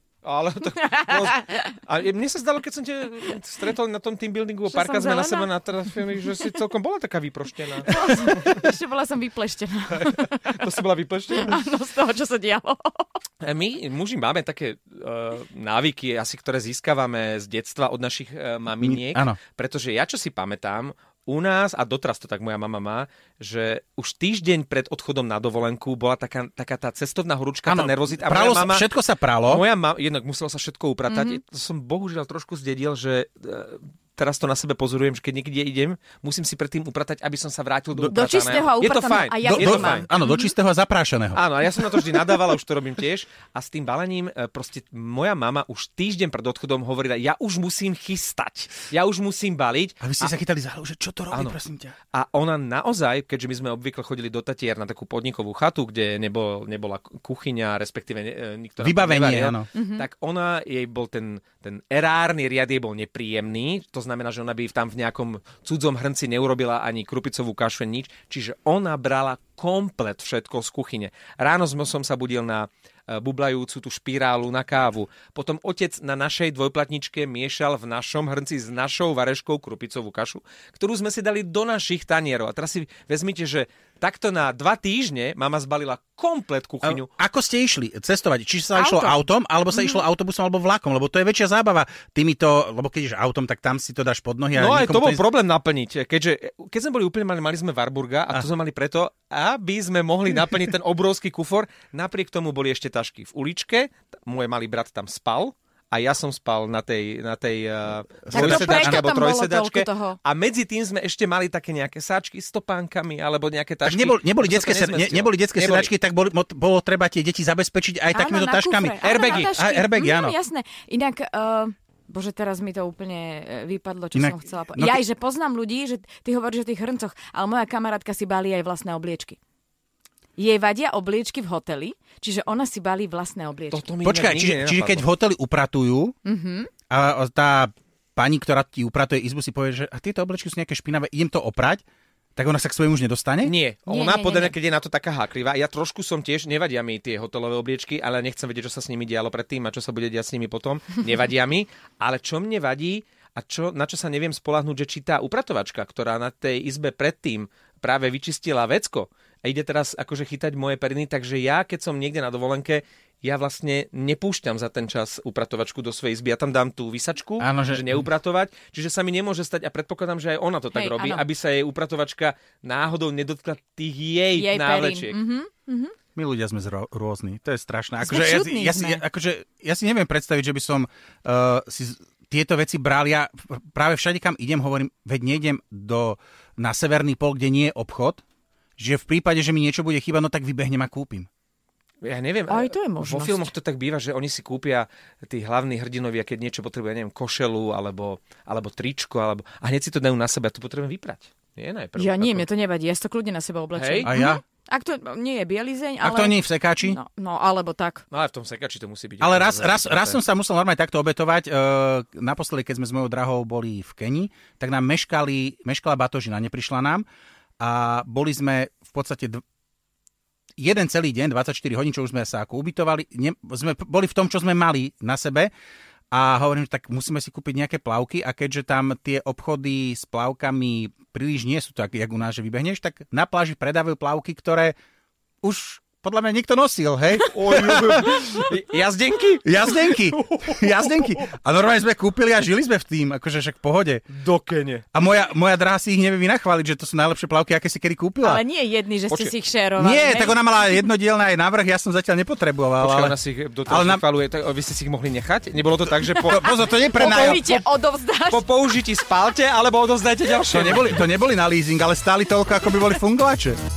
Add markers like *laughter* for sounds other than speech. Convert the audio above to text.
Ale to... No, a mne sa zdalo, keď som te stretol na tom team buildingu, Že párkrát som sme na zelená? seba natrafili, že si celkom bola taká vyproštená. Ešte bola som vypleštená. *laughs* To si bola vyproštená? Áno, z toho, čo sa dialo. E, My, muži, máme také uh, návyky, asi ktoré získavame z detstva od našich uh, maminiek. Mm, áno. Pretože ja, čo si pamätám, u nás, a doteraz to tak moja mama má, že už týždeň pred odchodom na dovolenku bola taká, taká tá cestovná horúčka, tá nervozita. A pralo moja mama, sa, všetko sa pralo. Mhm. Moja mama, jednak musela sa všetko upratať, mm-hmm. som bohužiaľ trošku zdedil, že e, teraz to na sebe pozorujem, že keď niekde idem, musím si predtým upratať, aby som sa vrátil Do- do, do uprataného. čistého a Je to uprataného. fajn. A ja je to to mám. fajn. Mhm. Áno, do čistého a zaprášeného. Áno, a ja som na to vždy nadával, už to robím tiež. A s tým balením, e, proste moja mama už týždeň pred odchodom hovorila, ja už musím chystať, ja už musím baliť. A vy ste sa chytali za hlavu, že čo to robí, Áno. prosím ťa. A ona naozaj, keďže my sme obvykle chodili do Tatier na takú podnikovú chatu, kde nebol, nebola kuchyňa, respektíve ne, e, nikto nám Vybavenie, nevaril, áno. Tak ona, jej bol ten, ten erárny riad, jej bol nepríjemný, to znamená, že ona by tam v nejakom cudzom hrnci neurobila ani krupicovú kašu, ani nič. Čiže ona brala komplet všetko z kuchyne. Ráno sme- som sa budil na e, bublajúcu tú špirálu na kávu. Potom otec na našej dvojplatničke miešal v našom hrnci s našou vareškou krupicovú kašu, ktorú sme si dali do našich tanierov. A teraz si vezmite, že takto na dva týždne mama zbalila komplet kuchyňu. A- Ako ste išli cestovať? Či sa Autom. išlo autom, alebo Mhm. sa išlo autobusom, alebo vlakom? Lebo to je väčšia zábava týmito, lebo keď ideš autom, tak tam si to dáš pod nohy. a No aj nikomu to bol ne- problém naplniť, keďže keď sme boli úplne mali, mali sme Warburga a Ah. to sme mali preto, aby sme mohli naplniť ten obrovský kufor. Napriek tomu boli ešte tašky v uličke, t- môj malý brat tam spal a ja som spal na tej, na tej uh, Tak to preto tam bolo toľko toho. a medzi tým sme ešte mali také nejaké sáčky s topánkami alebo nejaké Tak tašky. nebol, neboli, To sa detské, to sed, ne, nezmestilo. neboli detské sedačky, tak boli, mo- bolo treba tie deti zabezpečiť aj takýmito na taškami. kufre. Áno, na Airbagy. tašky. Mm, A, Mm, airbagy, áno. jasné. Inak, uh, bože, teraz mi to úplne eh, vypadlo, čo Inak- som chcela povedať. no No, ke- Jaj, že poznám ľudí, že ty hovoríš o tých hrncoch, ale moja kamarátka si balí aj vlastné obliečky. Jej vadia obliečky v hoteli, čiže ona si balí vlastné obliečky. Toto mi inak Počkaj, čiže, nikdy čiže keď v nenapadlo. Mhm. hoteli upratujú a tá pani, ktorá ti upratuje izbu, si povie, že a tieto oblečky sú nejaké špinavé, idem to oprať, tak ona sa k svojmu už nedostane? Nie, Nie, ona nie, podané, nie, nie. keď je na to taká háklivá. Ja trošku som tiež, nevadia mi tie hotelové obliečky, ale nechcem vedieť, čo sa s nimi dialo predtým a čo sa bude diať s nimi *laughs* potom. Nevadia mi, ale čo mne vadí a čo, na čo sa neviem spolahnúť, že či tá upratovačka, ktorá na tej izbe predtým práve vyčistila vecko a ide teraz akože chytať moje periny, takže ja, keď som niekde na dovolenke, ja vlastne nepúšťam za ten čas upratovačku do svojej izby. Ja tam dám tú vysačku, Áno, že- že neupratovať, čiže sa mi nemôže stať a predpokladám, že aj ona to Hej, tak robí, áno. aby sa jej upratovačka náhodou nedotkla tých jej, Jej jej návlečiek. perín. Mhm. My ľudia sme zro- rôzni, to je Sme strašné. Akože ja, si- čudní ja, si, sme. ja, akože, ja si neviem predstaviť, že by som uh, si z- tieto veci bral. Ja pr- práve všade, kam idem, hovorím, veď nejdem do, na severný pol, kde nie je obchod, že v prípade, že mi niečo bude chýba, no tak vybehnem a kúpim. Ja neviem, Aj to je vo možnosť. filmoch to tak býva, že oni si kúpia tí hlavní hrdinovia, keď niečo potrebujú, ja neviem, košelu alebo, alebo tričko, alebo, a hneď si to dajú na sebe a to potrebujem vyprať. Nie, najprv. Ja nie, Ako- mne to nevadí, ja si to kľudne na seba oblečím. Hej. A ja? Ak to nie je bielizeň, ale... Ale... Ak to nie je v sekáči? No, no, alebo tak. No ale v tom sekači to musí byť. Ale úplne raz, zaujímavé. raz, raz som sa musel normálne takto obetovať. E, naposledy, keď sme s mojou drahou boli v Keni, tak nám meškali, meškala batožina, neprišla nám. A boli sme v podstate dv- jeden celý deň, 24 hodín, čo už sme sa ako ubytovali. Ne, sme p- boli v tom, čo sme mali na sebe. A hovorím, že tak musíme si kúpiť nejaké plavky a keďže tam tie obchody s plavkami príliš nie sú tak, jak u nás, že vybehneš, tak na pláži predávajú plavky, ktoré už podľa mňa niekto nosil, hej? *laughs* Jazdenky? Jazdenky, jazdenky. A normálne sme kúpili a žili sme v tým, akože však v pohode. Do kene. A moja, moja drahá si ich nevie vynachváliť, že to sú najlepšie plavky, aké si kedy kúpila. Ale nie jedný, že ste Počkej. si ich šérovali. Nie, hej? tak ona mala jednodielne aj návrh, ja som zatiaľ nepotreboval. Počkaj, ale... ona si ich do toho ale na- chvaluje, tak, o, vy ste si ich mohli nechať? Nebolo to tak, že po, To, *laughs* pozor, to nie pre nájom. Obojíte, odovzdáš. po použití spálte, alebo odovzdajte To ďalšie? neboli, to neboli na leasing, ale stáli toľko, ako by boli fungovače.